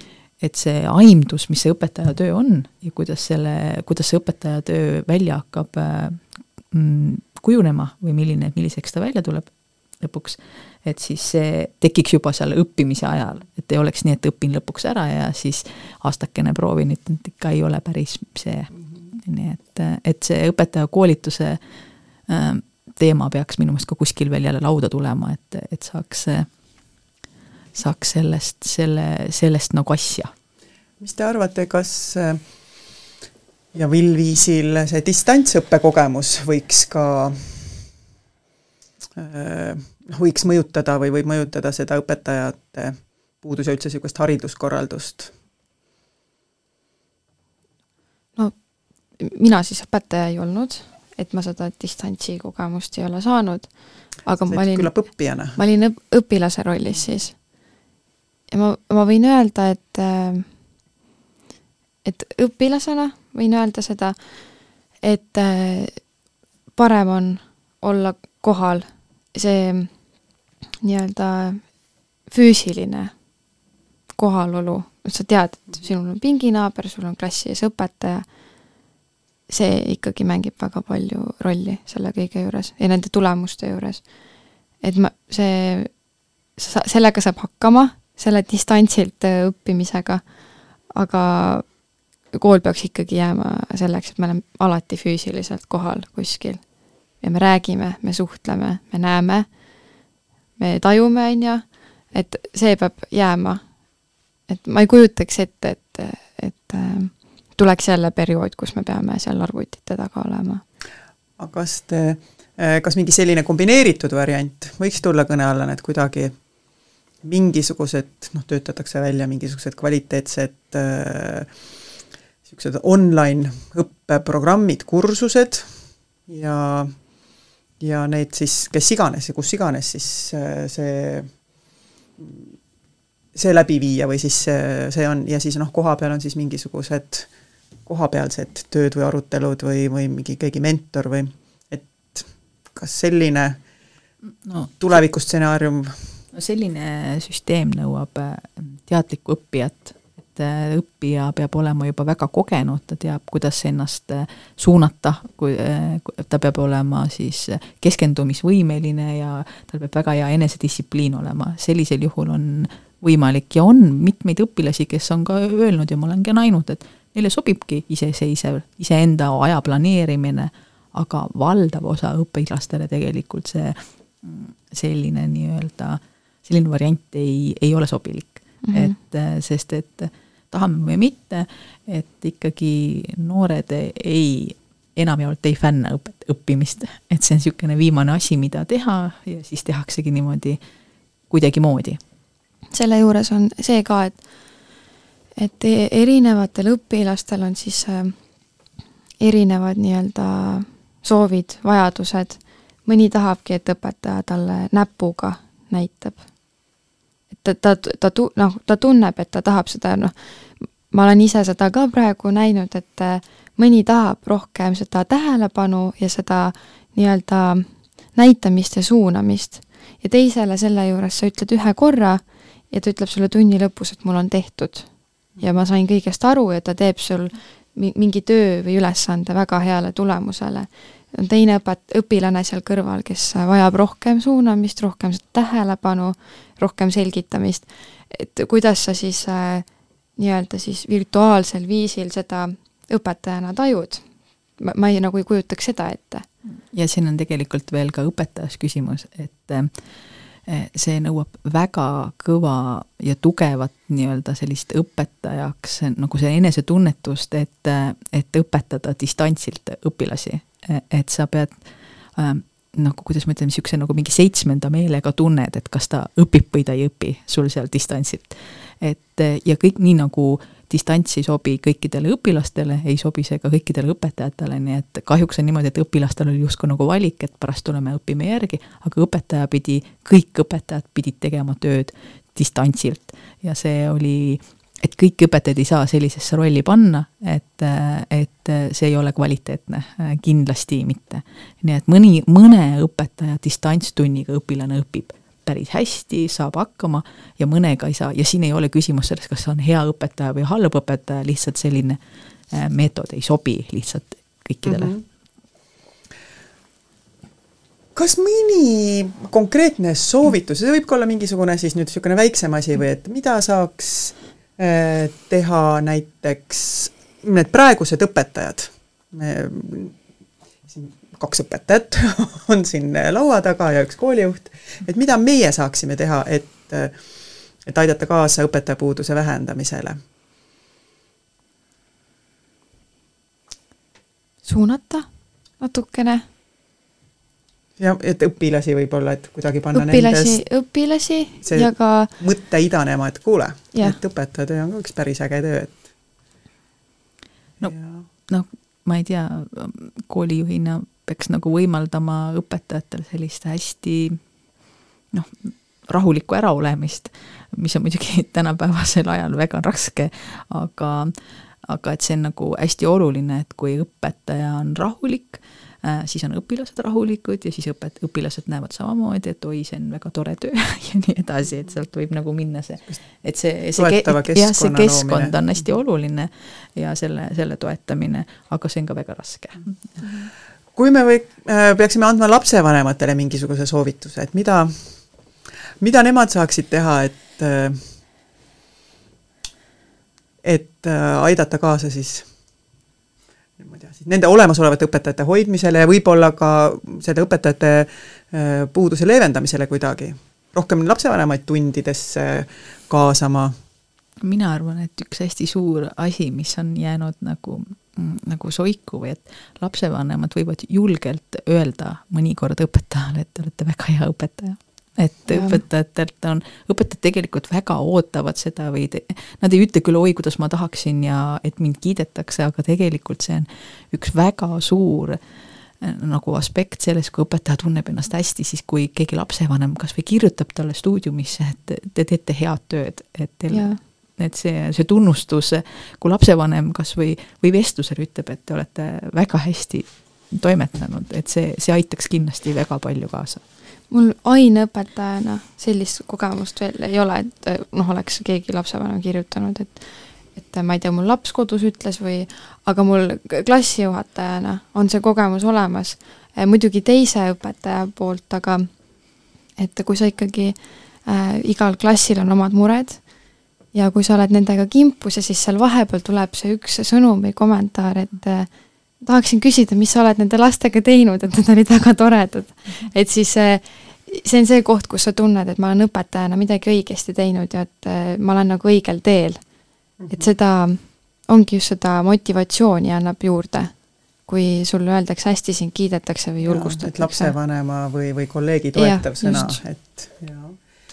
et see aimdus, mis see õpetaja töö on ja kuidas selle, kuidas see õpetaja töö välja hakkab äh, mm, kujunema või milline, milliseks ta välja tuleb lõpuks, et siis see tekiks juba seal õppimise ajal, et ei oleks nii, et õpin lõpuks ära ja siis aastakene proovin, et ikka ei ole päris see. Nii et, et see õpetaja koolituse äh, teema peaks minu meelest ka kuskil veel jälle lauda tulema, et, et saaks saaks sellest, selle, sellest nagu asja. mis te arvate, kas äh, ja mil viisil see distantsõppe kogemus võiks ka noh, võiks mõjutada või võib mõjutada seda õpetajate puudus ja üldse niisugust hariduskorraldust? no mina siis õpetaja ei olnud, et ma seda distantsi kogemust ei ole saanud, aga Said ma olin ma olin õp-, õpilase rollis siis ja ma, ma võin öelda, et äh, et õpilasena võin öelda seda, et äh, parem on olla kohal see nii-öelda füüsiline kohalolu, sa tead, et sinul on pinginaaber, sul on klassi ees õpetaja, see ikkagi mängib väga palju rolli selle kõige juures ja nende tulemuste juures. et ma, see, sellega saab hakkama selle distantsilt äh, õppimisega, aga kool peaks ikkagi jääma selleks, et me oleme alati füüsiliselt kohal kuskil. ja me räägime, me suhtleme, me näeme, me tajume, on ju, et see peab jääma. et ma ei kujutaks ette, et, et äh, tuleks jälle periood, kus me peame seal arvutite taga olema. aga kas te, äh, kas mingi selline kombineeritud variant võiks tulla kõne alla, need kuidagi mingisugused, noh, töötatakse välja mingisugused kvaliteetsed niisugused äh, online õppeprogrammid, kursused ja ja need siis, kes iganes ja kus iganes siis äh, see, see läbi viia või siis see, see on, ja siis noh, kohapeal on siis mingisugused kohapealsed tööd või arutelud või, või mingi keegi mentor või et kas selline no, tulevikustsenaarium no selline süsteem nõuab äh, teadlikku õppijat, et äh, õppija peab olema juba väga kogenud, ta teab, kuidas ennast äh, suunata, kui ta peab olema siis keskendumisvõimeline ja tal peab väga hea enesedistsipliin olema, sellisel juhul on võimalik ja on mitmeid õpilasi, kes on ka öelnud ja ma olen ka näinud, et neile sobibki iseseisev, iseenda aja planeerimine, aga valdav osa õpilastele tegelikult see mm, selline nii-öelda äh, selline variant ei, ei ole sobilik mm. -hmm. et äh, sest, et tahame või mitte, et ikkagi noored ei, enamjaolt ei fänna õpet, õppimist, et see on niisugune viimane asi, mida teha ja siis tehaksegi niimoodi kuidagimoodi. selle juures on see ka, et et e-, erinevatel õpilastel on siis äh, erinevad nii-öelda soovid, vajadused, mõni tahabki, et õpetaja talle näpuga näitab ta, ta, ta tu-, noh, ta tunneb, et ta tahab seda, noh, ma olen ise seda ka praegu näinud, et äh, mõni tahab rohkem seda tähelepanu ja seda nii-öelda näitamist ja suunamist. ja teisele selle juures sa ütled ühe korra ja ta ütleb sulle tunni lõpus, et mul on tehtud. ja ma sain kõigest aru ja ta teeb sul mingi töö või ülesande väga heale tulemusele. On teine õpet-, õpilane seal kõrval, kes vajab rohkem suunamist, rohkem tähelepanu, rohkem selgitamist, et kuidas sa siis äh, nii-öelda siis virtuaalsel viisil seda õpetajana tajud? ma, ma ei, nagu ei kujutaks seda ette. ja siin on tegelikult veel ka õpetajas küsimus, et äh, see nõuab väga kõva ja tugevat nii-öelda sellist õpetajaks nagu see enesetunnetust, et, et õpetada distantsilt õpilasi, et sa pead äh, nagu kuidas ma ütlen, niisuguse nagu mingi seitsmenda meelega tunned, et kas ta õpib või ta ei õpi sul seal distantsilt. et ja kõik nii nagu distants ei sobi kõikidele õpilastele, ei sobi see ka kõikidele õpetajatele, nii et kahjuks on niimoodi, et õpilastel oli justkui nagu valik, et pärast tuleme, õpime järgi, aga õpetaja pidi, kõik õpetajad pidid tegema tööd distantsilt ja see oli et kõiki õpetajaid ei saa sellisesse rolli panna, et, et see ei ole kvaliteetne, kindlasti mitte. nii et mõni, mõne õpetaja distantstunniga õpilane õpib päris hästi, saab hakkama ja mõnega ei saa ja siin ei ole küsimus selles, kas on hea õpetaja või halb õpetaja, lihtsalt selline äh, meetod ei sobi lihtsalt kõikidele mm. -hmm kas mõni konkreetne soovitus, see võib ka olla mingisugune siis nüüd niisugune väiksem asi või et mida saaks teha näiteks need praegused õpetajad, siin kaks õpetajat on siin laua taga ja üks koolijuht, et mida meie saaksime teha, et, et aidata kaasa õpetajapuuduse vähendamisele? suunata natukene. Ja et õpilasi võib-olla, et kuidagi panna õpilasi, õpilasi ja ka mõte idanema, et kuule, et õpetaja töö on ka üks päris äge töö, et no, no ma ei tea, koolijuhina peaks nagu võimaldama õpetajatel sellist hästi noh, rahulikku äraolemist, mis on muidugi tänapäevasel ajal väga raske, aga aga et see on nagu hästi oluline, et kui õpetaja on rahulik, siis on õpilased rahulikud ja siis õpet-, õpilased näevad samamoodi, et oi, see on väga tore töö ja nii edasi, et sealt võib nagu minna see, et see, see, jah, see keskkond on hästi oluline ja selle, selle toetamine, aga see on ka väga raske. Kui me või äh, peaksime andma lapsevanematele mingisuguse soovituse, et mida, mida nemad saaksid teha, et äh, et äh, aidata kaasa siis ma ei tea, siis nende olemasolevate õpetajate hoidmisele ja võib-olla ka selle õpetajate äh, puuduse leevendamisele kuidagi, rohkem lapsevanemaid tundidesse kaasama. Mina arvan, et üks hästi suur asi, mis on jäänud nagu, mm, nagu soiku või et lapsevanemad võivad julgelt öelda mõnikord õpetajale, et te olete väga hea õpetaja et ja. õpetajatelt on, õpetajad tegelikult väga ootavad seda või te, nad ei ütle küll, oi, kuidas ma tahaksin ja et mind kiidetakse, aga tegelikult see on üks väga suur eh, nagu aspekt selles, kui õpetaja tunneb ennast hästi, siis kui keegi lapsevanem kas või kirjutab talle stuudiumisse, et te teete head tööd, et teil et see, see tunnustus, kui lapsevanem kas või, või vestlusel ütleb, et te olete väga hästi toimetanud, et see, see aitaks kindlasti väga palju kaasa. Mul aineõpetajana sellist kogemust veel ei ole, et noh, oleks keegi lapsevanem kirjutanud, et et ma ei tea, mul laps kodus ütles või, aga mul klassijuhatajana on see kogemus olemas, muidugi teise õpetaja poolt, aga et kui sa ikkagi äh, igal klassil on omad mured ja kui sa oled nendega kimpus ja siis seal vahepeal tuleb see üks sõnum või kommentaar, et äh, tahaksin küsida, mis sa oled nende lastega teinud, et nad olid väga toredad. et siis äh, see on see koht, kus sa tunned, et ma olen õpetajana midagi õigesti teinud ja et äh, ma olen nagu õigel teel. et mhm. seda, ongi just seda motivatsiooni annab juurde kui sulle öeldakse hästi, sind kiidetakse või julgustatakse. lapsevanema või, või kolleegi toetav ja, sõna, et jaa